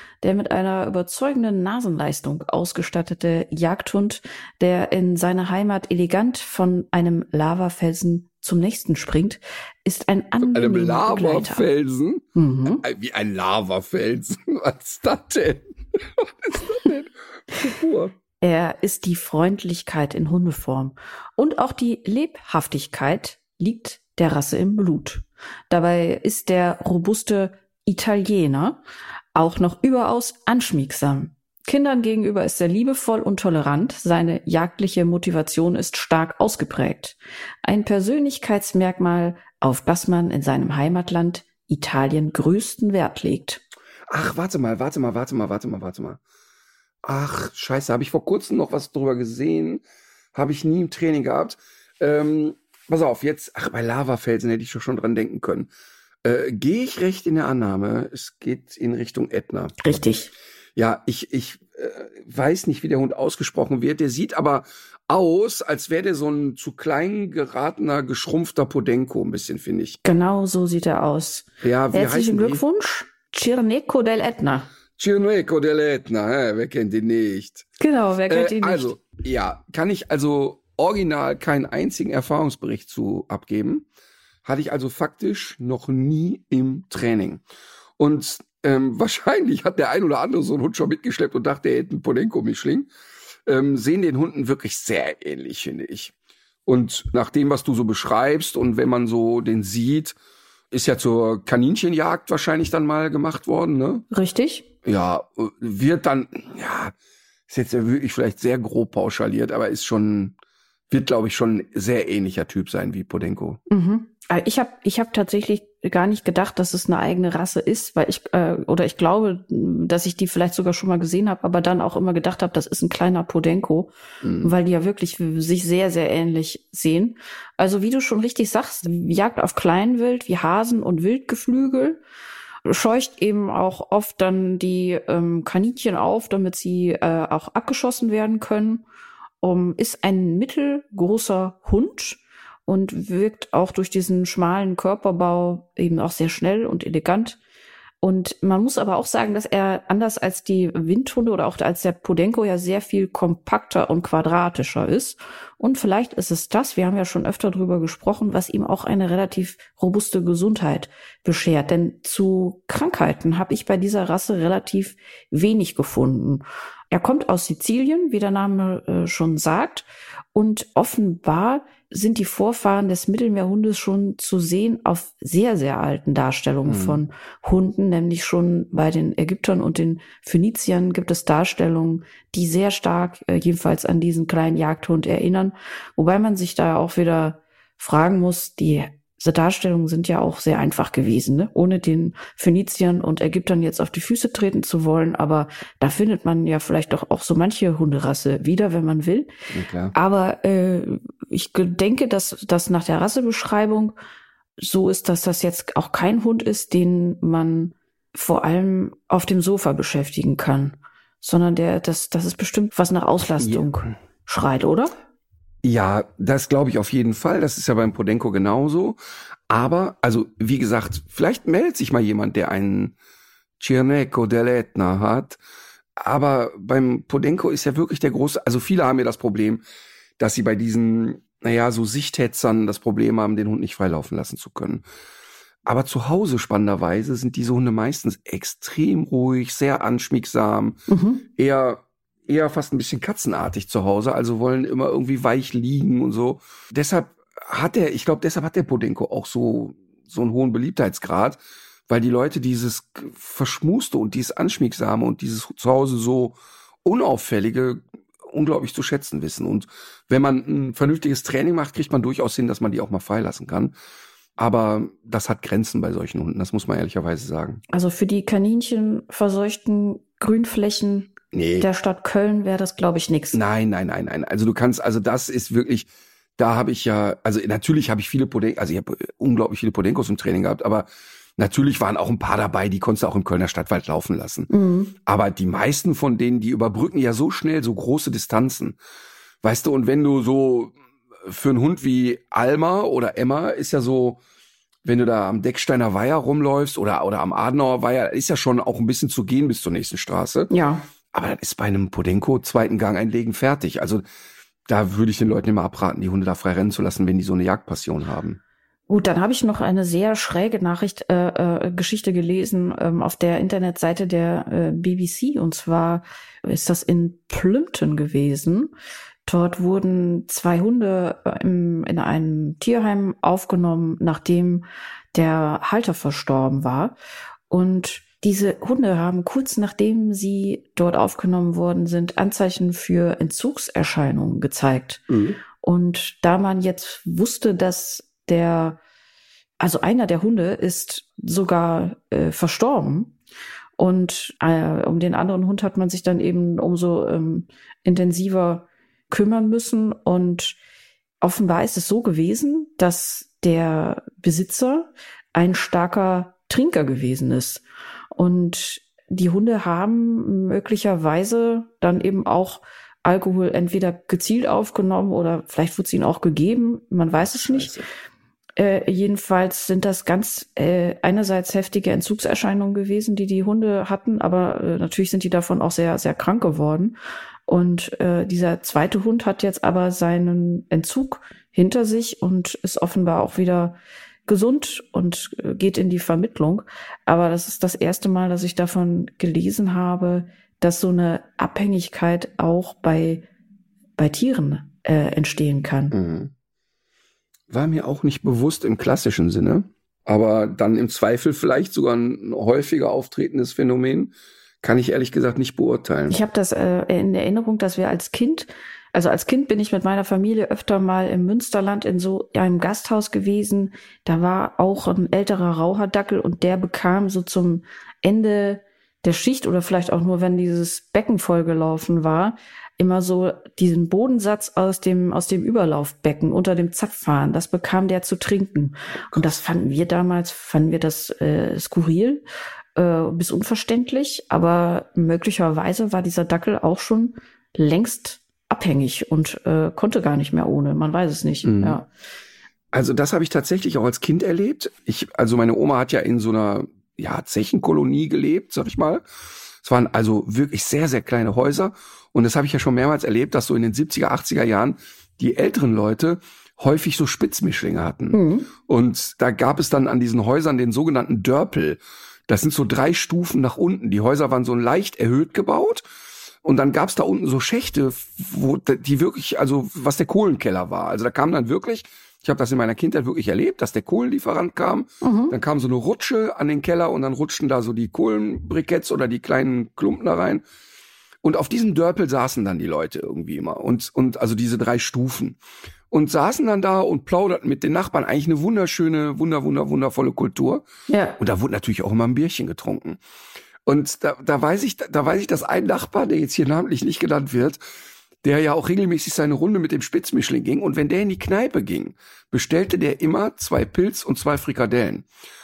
Der mit einer überzeugenden Nasenleistung ausgestattete Jagdhund, der in seiner Heimat elegant von einem Lavafelsen zum nächsten springt, ist ein Einem angenehmer Begleiter. Lavafelsen? Mhm. Wie ein Lavafelsen. Was ist das denn? Was ist das denn? Er ist die Freundlichkeit in Hundeform. Und auch die Lebhaftigkeit liegt der Rasse im Blut. Dabei ist der robuste Italiener auch noch überaus anschmiegsam. Kindern gegenüber ist er liebevoll und tolerant. Seine jagdliche Motivation ist stark ausgeprägt. Ein Persönlichkeitsmerkmal, auf das man in seinem Heimatland Italien größten Wert legt. Ach, warte mal, warte mal, warte mal, warte mal, warte mal. Ach, scheiße, habe ich vor kurzem noch was drüber gesehen. Habe ich nie im Training gehabt. Ähm, pass auf, jetzt, ach, bei Lavafelsen hätte ich doch schon dran denken können. Äh, Gehe ich recht in der Annahme, es geht in Richtung Ätna. Richtig. Ja, ich, ich äh, weiß nicht, wie der Hund ausgesprochen wird. Der sieht aber aus, als wäre der so ein zu klein geratener, geschrumpfter Podenko, ein bisschen, finde ich. Genau so sieht er aus. Ja, wie Herzlichen? Glückwunsch. Cirneco del Etna. Cirneco dell'Etna, hä? wer kennt den nicht? Genau, wer kennt Äh, ihn nicht? also, ja, kann ich also original keinen einzigen Erfahrungsbericht zu abgeben. Hatte ich also faktisch noch nie im Training. Und ähm, wahrscheinlich hat der ein oder andere so einen Hund schon mitgeschleppt und dachte, er hätte einen Polenko-Mischling. Ähm, sehen den Hunden wirklich sehr ähnlich, finde ich. Und nach dem, was du so beschreibst und wenn man so den sieht, ist ja zur Kaninchenjagd wahrscheinlich dann mal gemacht worden, ne? Richtig? Ja, wird dann, ja, ist jetzt ja wirklich vielleicht sehr grob pauschaliert, aber ist schon, wird glaube ich schon ein sehr ähnlicher Typ sein wie Podenko. Mhm. Äh, Ich habe ich hab tatsächlich gar nicht gedacht, dass es eine eigene Rasse ist, weil ich äh, oder ich glaube, dass ich die vielleicht sogar schon mal gesehen habe, aber dann auch immer gedacht habe, das ist ein kleiner Podenko, Mhm. weil die ja wirklich sich sehr sehr ähnlich sehen. Also wie du schon richtig sagst, Jagd auf Kleinwild wie Hasen und Wildgeflügel scheucht eben auch oft dann die ähm, Kaninchen auf, damit sie äh, auch abgeschossen werden können. Um, ist ein mittelgroßer Hund und wirkt auch durch diesen schmalen Körperbau eben auch sehr schnell und elegant. Und man muss aber auch sagen, dass er anders als die Windhunde oder auch als der Podenko ja sehr viel kompakter und quadratischer ist. Und vielleicht ist es das, wir haben ja schon öfter drüber gesprochen, was ihm auch eine relativ robuste Gesundheit beschert. Denn zu Krankheiten habe ich bei dieser Rasse relativ wenig gefunden. Er kommt aus Sizilien, wie der Name äh, schon sagt. Und offenbar sind die Vorfahren des Mittelmeerhundes schon zu sehen auf sehr, sehr alten Darstellungen Mhm. von Hunden, nämlich schon bei den Ägyptern und den Phöniziern gibt es Darstellungen, die sehr stark äh, jedenfalls an diesen kleinen Jagdhund erinnern. Wobei man sich da auch wieder fragen muss, die diese Darstellungen sind ja auch sehr einfach gewesen, ne? ohne den Phöniziern und Ägyptern jetzt auf die Füße treten zu wollen. Aber da findet man ja vielleicht doch auch so manche Hunderasse wieder, wenn man will. Ja. Aber äh, ich denke, dass das nach der Rassebeschreibung so ist, dass das jetzt auch kein Hund ist, den man vor allem auf dem Sofa beschäftigen kann, sondern der, das, das ist bestimmt was nach Auslastung schreit, oder? Ja, das glaube ich auf jeden Fall. Das ist ja beim Podenko genauso. Aber, also, wie gesagt, vielleicht meldet sich mal jemand, der einen Cirneco dell'Etna hat. Aber beim Podenko ist ja wirklich der große, also viele haben ja das Problem, dass sie bei diesen naja, so Sichthetzern das Problem haben, den Hund nicht freilaufen lassen zu können. Aber zu Hause spannenderweise sind diese Hunde meistens extrem ruhig, sehr anschmiegsam, Mhm. eher eher fast ein bisschen katzenartig zu Hause, also wollen immer irgendwie weich liegen und so. Deshalb hat er, ich glaube, deshalb hat der Podenko auch so so einen hohen Beliebtheitsgrad, weil die Leute dieses verschmuste und dieses anschmiegsame und dieses zu Hause so unauffällige unglaublich zu schätzen wissen. Und wenn man ein vernünftiges Training macht, kriegt man durchaus hin, dass man die auch mal freilassen kann. Aber das hat Grenzen bei solchen Hunden, das muss man ehrlicherweise sagen. Also für die kaninchenverseuchten Grünflächen Nee. der Stadt Köln wäre das, glaube ich, nix. Nein, nein, nein, nein. Also du kannst, also das ist wirklich, da habe ich ja, also natürlich habe ich viele Podenkos, also ich habe unglaublich viele Podenkos im Training gehabt, aber natürlich waren auch ein paar dabei, die konntest du auch im Kölner Stadtwald laufen lassen. Mhm. Aber die meisten von denen, die überbrücken ja so schnell so große Distanzen. Weißt du, und wenn du so für einen Hund wie Alma oder Emma ist ja so, wenn du da am Decksteiner Weiher rumläufst oder, oder am Adenauer Weiher, ist ja schon auch ein bisschen zu gehen bis zur nächsten Straße. Ja, Aber dann ist bei einem Podenko zweiten Gang einlegen fertig. Also da würde ich den Leuten immer abraten, die Hunde da frei rennen zu lassen, wenn die so eine Jagdpassion haben. Gut, dann habe ich noch eine sehr schräge Nachricht, äh, äh, Geschichte gelesen ähm, auf der Internetseite der äh, BBC. Und zwar ist das in Plimpton gewesen. Dort wurden zwei Hunde äh, im, in einem Tierheim aufgenommen, nachdem der Halter verstorben war. Und diese Hunde haben kurz nachdem sie dort aufgenommen worden sind, Anzeichen für Entzugserscheinungen gezeigt. Und da man jetzt wusste, dass der, also einer der Hunde ist sogar äh, verstorben. Und äh, um den anderen Hund hat man sich dann eben umso ähm, intensiver kümmern müssen. Und offenbar ist es so gewesen, dass der Besitzer ein starker Trinker gewesen ist. Und die Hunde haben möglicherweise dann eben auch Alkohol entweder gezielt aufgenommen oder vielleicht wurde es ihnen auch gegeben. Man weiß es nicht. Äh, jedenfalls sind das ganz äh, einerseits heftige Entzugserscheinungen gewesen, die die Hunde hatten, aber äh, natürlich sind die davon auch sehr, sehr krank geworden. Und äh, dieser zweite Hund hat jetzt aber seinen Entzug hinter sich und ist offenbar auch wieder gesund und äh, geht in die Vermittlung. Aber das ist das erste Mal, dass ich davon gelesen habe, dass so eine Abhängigkeit auch bei, bei Tieren äh, entstehen kann. Mhm. War mir auch nicht bewusst im klassischen Sinne, aber dann im Zweifel vielleicht sogar ein häufiger auftretendes Phänomen, kann ich ehrlich gesagt nicht beurteilen. Ich habe das äh, in Erinnerung, dass wir als Kind, also als Kind bin ich mit meiner Familie öfter mal im Münsterland in so einem Gasthaus gewesen. Da war auch ein älterer Raucherdackel und der bekam so zum Ende der Schicht oder vielleicht auch nur, wenn dieses Becken vollgelaufen war, immer so diesen Bodensatz aus dem, aus dem Überlaufbecken unter dem Zapfhahn. Das bekam der zu trinken. Und das fanden wir damals, fanden wir das äh, skurril äh, bis unverständlich, aber möglicherweise war dieser Dackel auch schon längst abhängig und äh, konnte gar nicht mehr ohne. Man weiß es nicht. Mhm. Ja. Also das habe ich tatsächlich auch als Kind erlebt. Ich, also meine Oma hat ja in so einer ja, Zechenkolonie gelebt, sag ich mal. Es waren also wirklich sehr, sehr kleine Häuser. Und das habe ich ja schon mehrmals erlebt, dass so in den 70er, 80er Jahren die älteren Leute häufig so Spitzmischlinge hatten. Mhm. Und da gab es dann an diesen Häusern den sogenannten Dörpel. Das sind so drei Stufen nach unten. Die Häuser waren so leicht erhöht gebaut. Und dann gab es da unten so Schächte, wo die wirklich, also was der Kohlenkeller war. Also da kam dann wirklich, ich habe das in meiner Kindheit wirklich erlebt, dass der Kohlenlieferant kam. Mhm. Dann kam so eine Rutsche an den Keller und dann rutschten da so die Kohlenbriketts oder die kleinen Klumpen da rein. Und auf diesem Dörpel saßen dann die Leute irgendwie immer. Und, und also diese drei Stufen. Und saßen dann da und plauderten mit den Nachbarn. Eigentlich eine wunderschöne, wunder, wunder, wundervolle Kultur. Ja. Und da wurde natürlich auch immer ein Bierchen getrunken. Und da, da weiß ich, da weiß ich, dass ein Nachbar, der jetzt hier namentlich nicht genannt wird, der ja auch regelmäßig seine Runde mit dem Spitzmischling ging. Und wenn der in die Kneipe ging, bestellte der immer zwei Pilz und zwei Frikadellen.